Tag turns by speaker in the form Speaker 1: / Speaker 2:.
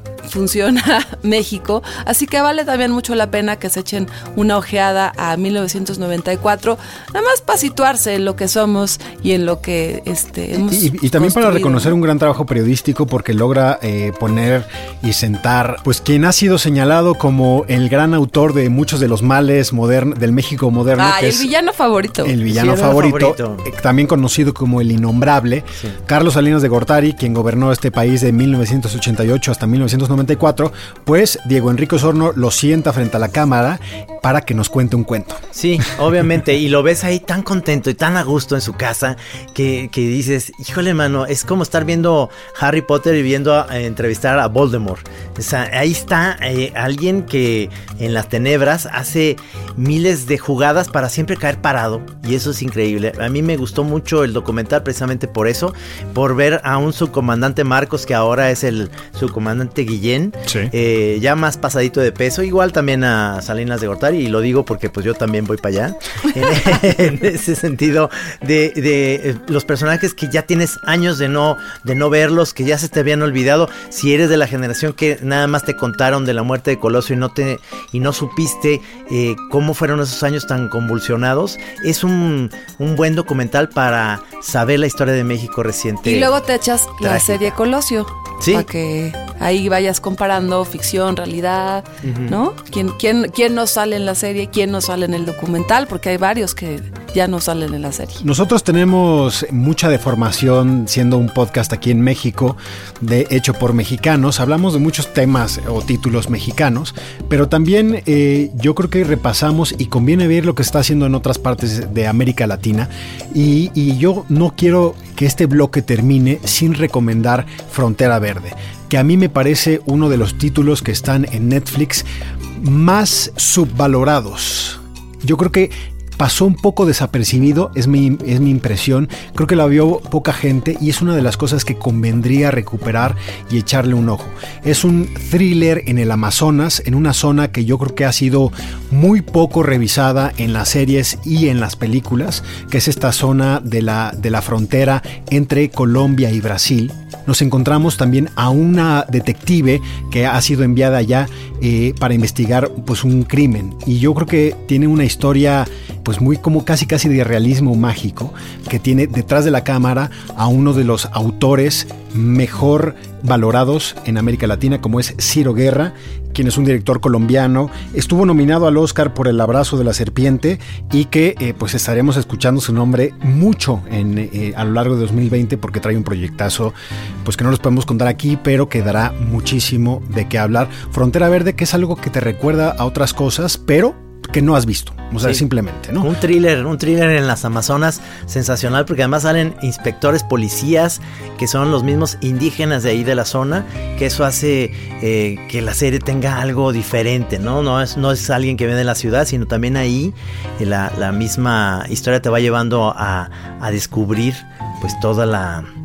Speaker 1: funciona México, así que vale también mucho la pena que se echen una ojeada a 1994, nada más para situarse en lo que somos y en lo que este, hemos
Speaker 2: Y, y también para reconocer
Speaker 1: ¿no?
Speaker 2: un gran trabajo periodístico porque logra eh, poner y sentar, pues quien ha sido señalado como el gran autor de muchos de los males modern, del México moderno, que
Speaker 1: el
Speaker 2: es
Speaker 1: villano favorito.
Speaker 2: el villano
Speaker 3: Sí, era el
Speaker 2: favorito,
Speaker 3: favorito.
Speaker 2: eh, también conocido como el innombrable, Carlos Salinas de Gortari, quien gobernó este país de 1988 hasta 1994, pues Diego Enrique Osorno lo sienta frente a la cámara para que nos cuente un cuento.
Speaker 3: Sí, obviamente, y lo ves ahí tan contento y tan a gusto en su casa que, que dices, híjole mano, es como estar viendo Harry Potter y viendo a, entrevistar a Voldemort. O sea, ahí está eh, alguien que en las tenebras hace miles de jugadas para siempre caer parado y eso es increíble. A mí me gustó mucho el documental precisamente por eso, por ver a un subcomandante Marcos que ahora es el subcomandante Guillén, eh, ya más pasadito de peso, igual también a Salinas de Gortari y lo digo porque pues yo también voy para allá. en, en ese sentido de, de, eh, los personajes que ya tienes años de no de no verlos, que ya se te habían olvidado, si eres de la generación que nada más te contaron de la muerte de Colosio y no te y no supiste eh, cómo fueron esos años tan convulsionados, es un, un buen documental para saber la historia de México reciente.
Speaker 1: Y luego te echas la serie Colosio.
Speaker 3: Sí.
Speaker 1: Para que ahí vayas comparando ficción, realidad. ¿no? ¿Quién, quién, ¿Quién no sale en la serie? ¿Quién no sale en el documental? Porque hay varios que ya no salen en la serie.
Speaker 2: Nosotros tenemos mucha deformación siendo un podcast aquí en México, de hecho por mexicanos. Hablamos de muchos temas o títulos mexicanos, pero también eh, yo creo que repasamos y conviene ver lo que está haciendo en otras partes de América Latina. Y, y yo no quiero que este bloque termine sin recomendar Frontera Verde, que a mí me parece uno de los títulos que están en Netflix más subvalorados. Yo creo que pasó un poco desapercibido, es mi, es mi impresión. Creo que la vio poca gente y es una de las cosas que convendría recuperar y echarle un ojo. Es un thriller en el Amazonas, en una zona que yo creo que ha sido muy poco revisada en las series y en las películas, que es esta zona de la, de la frontera entre Colombia y Brasil. Nos encontramos también a una detective que ha sido enviada allá eh, para investigar pues un crimen. Y yo creo que tiene una historia pues muy como casi casi de realismo mágico que tiene detrás de la cámara a uno de los autores mejor valorados en América Latina como es Ciro Guerra quien es un director colombiano estuvo nominado al Oscar por El abrazo de la serpiente y que eh, pues estaremos escuchando su nombre mucho en, eh, a lo largo de 2020 porque trae un proyectazo pues que no los podemos contar aquí pero que dará muchísimo de qué hablar. Frontera Verde que es algo que te recuerda a otras cosas pero que no has visto, o sea,
Speaker 3: Sí.
Speaker 2: simplemente, ¿no?
Speaker 3: Un thriller, un thriller en las Amazonas sensacional porque además salen inspectores, policías que son los mismos indígenas de ahí de la zona, que eso hace eh, que la serie tenga algo diferente, ¿no? No es, no es alguien que viene de la ciudad, sino también ahí eh, la, la misma historia te va llevando a, a descubrir pues toda la,